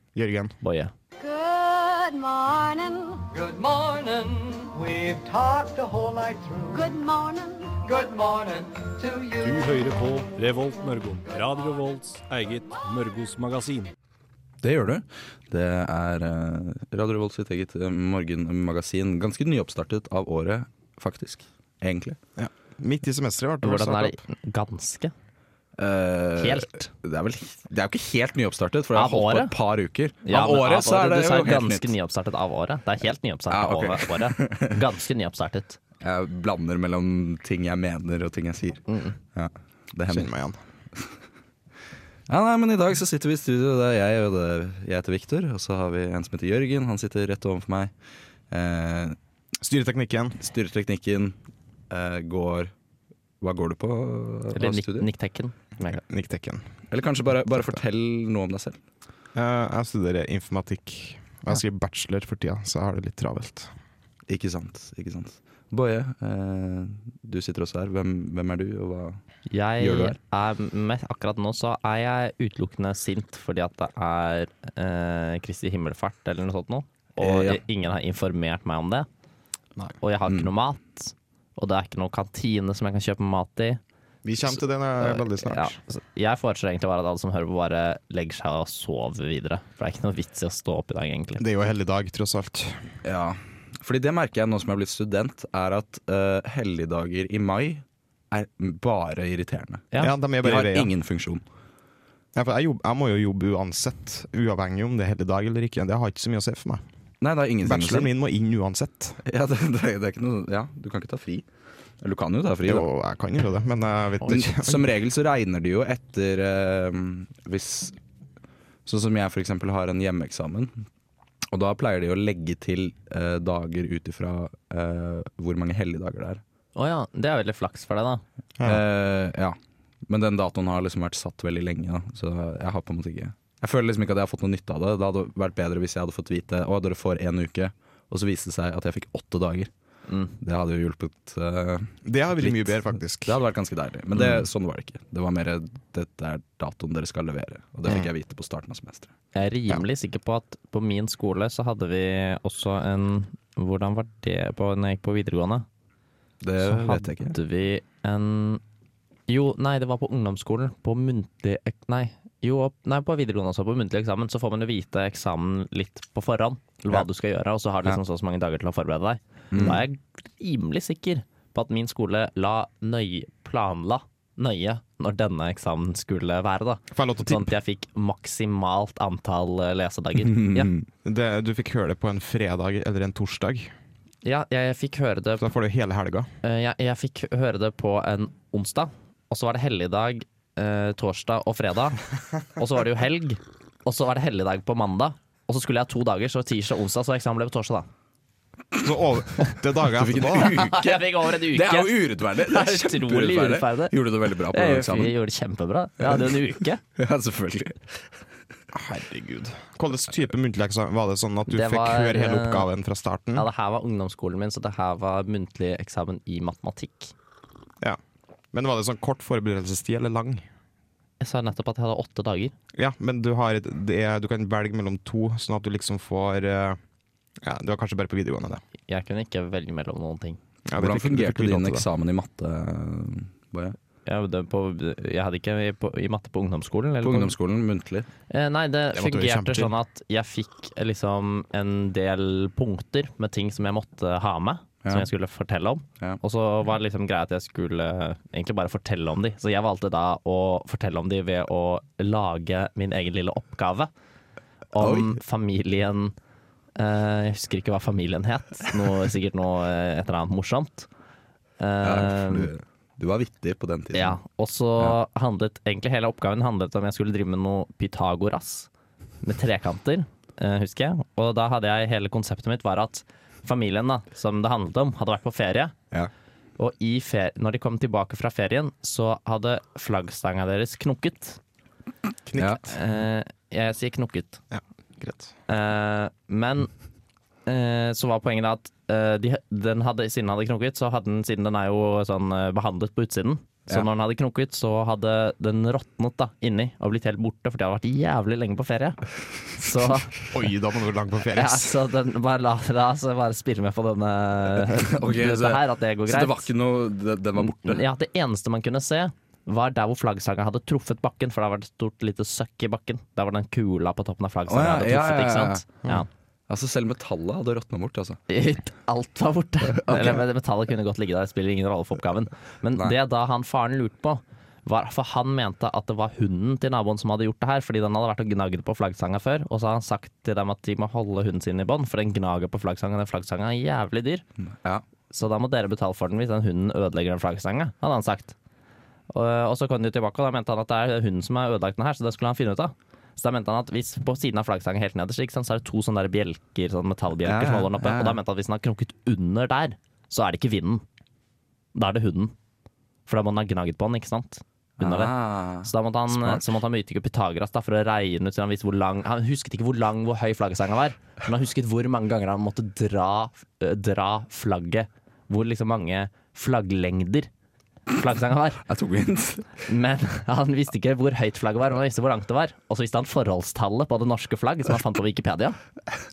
Jørgen. Boje. Good morning. Good morning. We've talked the whole night through. Good morning. Good morning to Du you. hører på Revolt Mørgo. Radio Revolts eget Mørgos magasin. Det gjør du. Det er eh, Radio Revolt sitt eget eh, morgenmagasin. Ganske nyoppstartet av året, faktisk. Egentlig. Midt i semesteret ble det Hvordan er startet opp. det? Ganske. Eh, Helt. Det er, vel, det er jo ikke helt nyoppstartet, for det har Av holdt på året? et par uker. Ja, av men året så er det du sa jo helt ganske nytt. nyoppstartet av året. Det er helt nyoppstartet Ja, ok. av året. Ganske nyoppstartet. Jeg blander mellom ting jeg mener og ting jeg sier. Ja, det Kjenner hender. meg igjen. Ja, nei, men I dag så sitter vi i studio. Det er jeg, og det, jeg heter Viktor. Og så har vi en som heter Jørgen. Han sitter rett overfor meg. Eh, Styreteknikken. styrer teknikken. Eh, går Hva går du på? eh, Eller av Nick, studiet? Nick Tekken. Nick Tekken. Eller kanskje bare, bare fortell noe om deg selv. Eh, jeg studerer informatikk. Og jeg skriver bachelor for tida, så jeg har det litt travelt. Ikke sant. ikke sant Boje, eh, du sitter også her. Hvem, hvem er du, og hva Jeg Gjør du det? er med, akkurat nå så er jeg utelukkende sint fordi at det er eh, Kristi himmelfart eller noe sånt nå. Og Eh, ja. det- ingen har informert meg om det. Nei. Og jeg har Mm. ikke noe mat. og det er ikke noen kantine som jeg kan kjøpe mat i. Vi kommer til den eh, veldig Ja, snart. så jeg foreslår egentlig bare at alle som hører på, bare legger seg og sover videre. For det er ikke noe vits i å stå opp i dag, egentlig. Det er jo helligdag, tross alt. Ja. Fordi det merker jeg nå som jeg har blitt student, er at eh, helligdager i mai er bare irriterende. Ja. Ja, de De er bare i har veien. ingen funksjon. Ja, for jeg, jobb, jeg må jo jobbe uansett, uavhengig om det er helligdag eller ikke. Det har ikke så mye å si for meg. Nei, det er ingenting å si. Bacheloren min må inn uansett. Ja, det, det, det er ikke noe, ja, du kan ikke ta fri. Eller du kan jo ta fri, da. Jo, jeg kan jo det, men jeg vet Men ikke. som regel så regner det jo etter eh, hvis Sånn som jeg for eksempel har en hjemmeeksamen. Og da pleier de å legge til eh, dager ut ifra eh, hvor mange helligdager det er. Å ja, det er veldig flaks for deg, da. Ja. Eh, ja. Men den datoen har liksom vært satt veldig lenge, da. så jeg har på en måte ikke Jeg føler liksom ikke at jeg har fått noe nytte av det. Det hadde vært bedre hvis jeg hadde fått vite å, dere får én uke, og så viste det seg at jeg fikk åtte dager. Mm. Det hadde jo hjulpet. eh, Det har vært Litt. mye bedre, faktisk. det hadde vært ganske deilig. Men det, sånn var det ikke. Det var mer dette er datoen dere skal levere, og det fikk jeg vite på starten av semesteret. Jeg er rimelig sikker på at på min skole så hadde vi også en Hvordan var det på, når jeg gikk på videregående? Det Så vet jeg ikke. hadde vi en Jo, nei, det var på ungdomsskolen. På muntlig ek- Nei, jo, opp- nei, på videregående også. På muntlig eksamen så får man jo vite eksamen litt på forhånd. Eller hva Ja. Mm. du skal gjøre, og så har du liksom så og så mange dager til å forberede deg. Da er jeg rimelig sikker på at min skole la nøye planla nøye når denne eksamen skulle være, da. Får jeg lov til å Sånn tippe? at jeg fikk maksimalt antall eh, lesedager. Ja, Det, du fikk høre det på en fredag eller en torsdag. ja jeg fikk høre det Så da får du hele helga. Eh, jeg, jeg fikk høre det på en onsdag, og så var det helligdag eh, torsdag og fredag. Og så var det jo helg, og så var det helligdag på mandag. Og så skulle jeg ha to dager, så tirsdag og onsdag, så eksamen ble på torsdag. da. Så over åtte dager etterpå. Jeg fikk over en uke. Det er jo urettferdig! Det er Det er utrolig kjempeurettferdig. urettferdig. Gjorde du det veldig bra på jeg, den gjorde- jeg eksamen? gjorde det kjempebra. Jeg hadde jo en uke. Ja, selvfølgelig. Herregud. Hvilken type muntlig eksamen var det sånn at du Det fikk var, høre hele eh, oppgaven fra starten? Ja, det her var ungdomsskolen min, så det her var muntlig eksamen i matematikk. Ja. Men var det sånn kort forberedelsestid eller lang? Jeg sa nettopp at jeg hadde åtte dager. Ja, men du, har, et- det, er- du kan velge mellom to, sånn at du liksom får eh, Ja, det var kanskje bare på videregående, det. Jeg kunne ikke velge mellom noen ting. Ja, du Hvordan fikk- du fikk fungerte din lov til det. eksamen i matte? Boje? Jeg, hadde på, jeg hadde ikke i- på, i matte på ungdomsskolen. Eller På ungdomsskolen, muntlig. Eh, Nei, det, Det måtte vi kjempe fungerte til. sånn at jeg fikk eh, liksom en del punkter med ting som jeg måtte ha med. Ja. Som jeg skulle fortelle om. Ja. Og så var det liksom greia at jeg skulle egentlig bare fortelle om de. Så jeg valgte da å fortelle om de ved å lage min egen lille oppgave om familien eh, Jeg husker ikke hva familien het. Noe, sikkert noe eh, et eller annet morsomt. Ja, Eh, du, du var vittig på den tiden. ja, og så handlet egentlig hele oppgaven handlet om jeg skulle drive med noe Pythagoras med trekanter, eh, husker jeg. Og da hadde jeg hele konseptet mitt var at familien da, som det handlet om, hadde vært på ferie. Ja. Og i fer når de kom tilbake fra ferien, så hadde flaggstanga deres knukket. Ja. Eh, jeg sier knukket. Greit. Eh, men eh, så var poenget da at eh, de, den hadde, siden den hadde knokket, så hadde den, siden den er jo sånn eh, behandlet på utsiden Så Ja. når den hadde knokket, så hadde den råtnet da, inni og blitt helt borte, for de hadde vært jævlig lenge på ferie. Så, Oi, da må du være langt på ferie. ja, ass. så den, bare la det da, så bare spille med på denne Ok, så- dette her, at det går greit. Så det var ikke noe det- Den var borte? Ja, det eneste man kunne se var der hvor flaggstanga hadde truffet bakken, for der var det et stort lite søkk i bakken. Der var den kula på toppen av Å, flaggstanga ja, hadde ja, truffet, ja, ja, ja. ikke sant? Ja. Altså Selv metallet hadde råtna bort, altså. Alt var borte. Eller men metallet kunne godt ligge der, det spiller ingen rolle for oppgaven. Men Nei. det da han faren lurte på, var for han mente at det var hunden til naboen som hadde gjort det her, fordi den hadde vært og gnagd på flaggstanga før, og så har han sagt til dem at de må holde hunden sin i bånd, for den gnager på flaggstanga, den flaggstanga er jævlig dyr. Ja. Så da må dere betale for den hvis den hunden ødelegger den flaggstanga, hadde han sagt. Og, og så kom de tilbake, og da mente han at det er hunden som har ødelagt den her, så det skulle han finne ut av. Så da mente han at hvis på siden av flaggstanga helt nederst, ikke sant, så er det to sånne der bjelker, sånne metallbjelker Ja, som holder den oppe. ja, ja. Og da mente han at hvis den har krukket under der, så er det ikke vinden. Da er det hunden. For da må den ha gnaget på den, ikke sant. Under det. Ah. Så da måtte han, smart. så måtte han myte ikke Pythagoras da, for å regne ut så han visste hvor lang Han husket ikke hvor lang, hvor høy flaggstanga var, men han husket hvor mange ganger han måtte dra, eh, dra flagget. Hvor liksom mange flagglengder flaggstanga var. Jeg tok hint. Men han visste ikke hvor høyt flagget var, men han visste hvor langt det var. Og så visste han forholdstallet på det norske flagg, som han fant på Wikipedia.